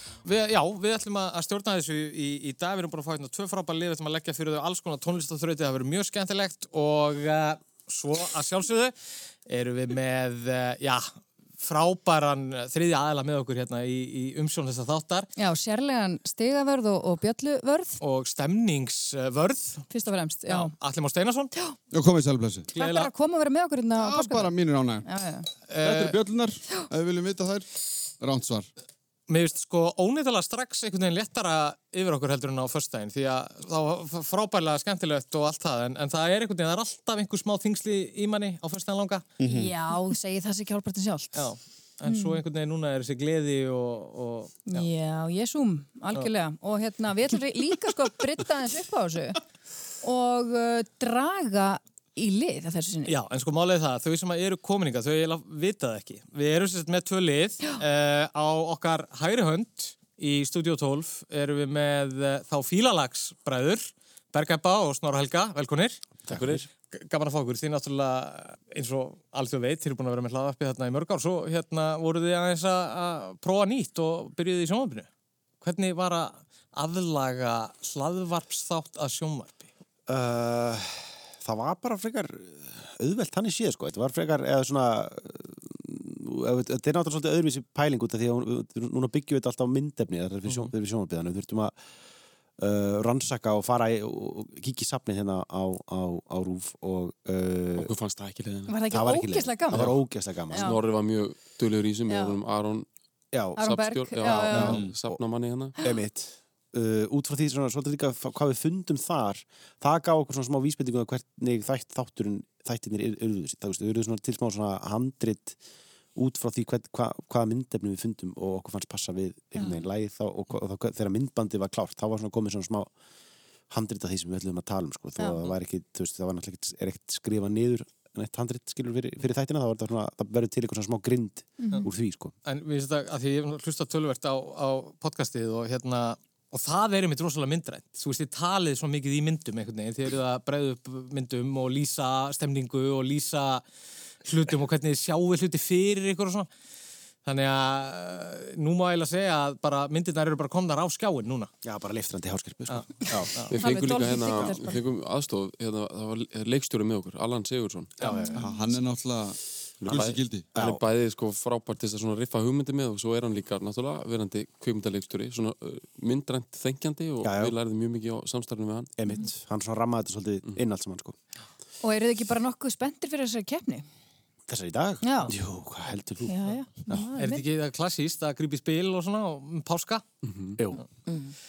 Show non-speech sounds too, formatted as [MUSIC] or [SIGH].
Við, já, við ætlum að að stjórna þessu í, í dag, við erum bara að fá hérna tvö frábæð lið, við ætlum að leggja fyrir þau alls konar tónlistaþrauti, það verður mjög skemmtilegt og uh, svo að sjálfsögðu erum við með, uh, já, frábæran eh, þriðja aðila með okkur hérna í, í umsjón þessa þáttar Já, sérlegan stigavörð og, og bjölluvörð, og stemningsvörð, fyrst og fremst. Já. Alli Már Steinarsson. Já, Já, komið sælblessi. Takk fyrir að koma og vera með okkur hérna á Það er páskana. bara mínir ánæg. Já, já. Þetta eru bjöllunar, ef við viljum vita þær. Ránt svar. Mér finnst sko ónýttalega strax einhvern veginn léttara yfir okkur heldur en á föstudaginn því að þá var frábærlega skemmtilegt og allt það en, en það er einhvern veginn, það er alltaf einhver smá þingsli í manni á föstudaginn langa Mhm. já, segi það sér kjálpartin sjálft. Já, en svo einhvern veginn núna er þessi gleði og, og Já, jésúm, algjörlega. Og hérna, við [LAUGHS] ætlum líka sko að britta aðeins upp á þessu og uh, draga í lið að þessu sinni. Já, en sko málið er það, þau sem eru komininga, þau eiginlega vita það ekki. Við erum sérst með tvö lið uh, á okkar hægri hönd í Studio 12 erum við með uh, þá fílalagsbræður, Bergæpa og Snorra Helga, velkonir. Takk fyrir. Gaman að fá okkur, þið náttúrulega eins og alþjóð veit, þið eru búin að vera með hlaðarpið þarna í mörg ár, svo hérna voruð þið aðeins að að prófa nýtt og byrjuðið í sjónvarpinu. Hvernig var að aðlaga hlaðvarpsþátt að sjónvarpi? Uh, það var bara frekar auðvelt þannig séð sko, þetta var frekar eða svona uh, ef- þetta er náttúrulega svolítið öðruvísi pæling út af því að hún- við- núna byggjum við þetta alltaf á myndefni það er fyrir Mhm. sjón- fyrir sjónarbyðanum, við þurftum að uh, rannsaka og fara í, og, og kíkja í safnið hérna á, á, á rúf og uh, Okkur fannst það ekki leiðin. Var það það var ekki ekki leið. ógeðslega gaman? það var ógeðslega gaman Já. Snorri var mjög dölur í sem við Já. vorum Aron já, Aron Berg, Safnstjórn, já, já, já. Mm. safnamanni hérna. emitt Uh, út frá því svona, svolítið líka f- hvað við fundum þar það gaf okkur svona smá vísbendingu um hvernig þætt, þátturinn, þættirnir ur- urðu það veist, urðu svona til smá svona handrit út frá því hvern, hva, hvaða myndefni við fundum og okkur fannst passa við einhvern veginn lægið þá og, og, og þá- þegar myndbandið var klárt þá var svona komið svona smá handrit af því sem við ætlum að tala um sko, þó Já. að það var ekki, þú veist, það var náttúrulega ekkert- er ekkert skrifað niður neitt handrit skilur fyrir, fyrir þættina, það, svona, það verður til eitthvað svona smá grind úr því sko. en við veist að, að því ég hef hlusta tölvert á, á podcastið og hérna og það er einmitt rosalega myndrænt þú veist þið talið svo mikið í myndum einhvern veginn þið eruð að bregða upp myndum og lýsa stemningu og lýsa hlutum og hvernig þið sjáu hluti fyrir ykkur og svona þannig að eh, nú má ég eiginlega segja að bara myndirnar eru bara komnar á skjáin núna Já, bara leiftrandi háskerpu sko. Við Alveg fengum líka dálítið hérna, þykir við stelpa. fengum aðstof, hérna, það var er leikstjóri með okkur, Allan Sigursson. Ah, Hann er náttúrulega gulsi gildi. Hann er bæðið sko frábært til þess að svona riffa hugmyndi með og svo er hann líka náttúrulega verandi kvikmyndaleikstjóri, svona uh, myndrænt þengjandi og Já, já. við lærðum mjög mikið á samstarfinu með hann. Emitt, hann svona rammaði þetta svolítið inn allt saman sko. Og eru þið ekki bara nokkuð spenntir fyrir þessari keppni? Þessar í dag? Já. Jú, hvað heldur þú? Já, já. Já, er þetta einmitt. ekki það klassíst að grípi spil og svona og um páska Mhm. Jú. Mhm.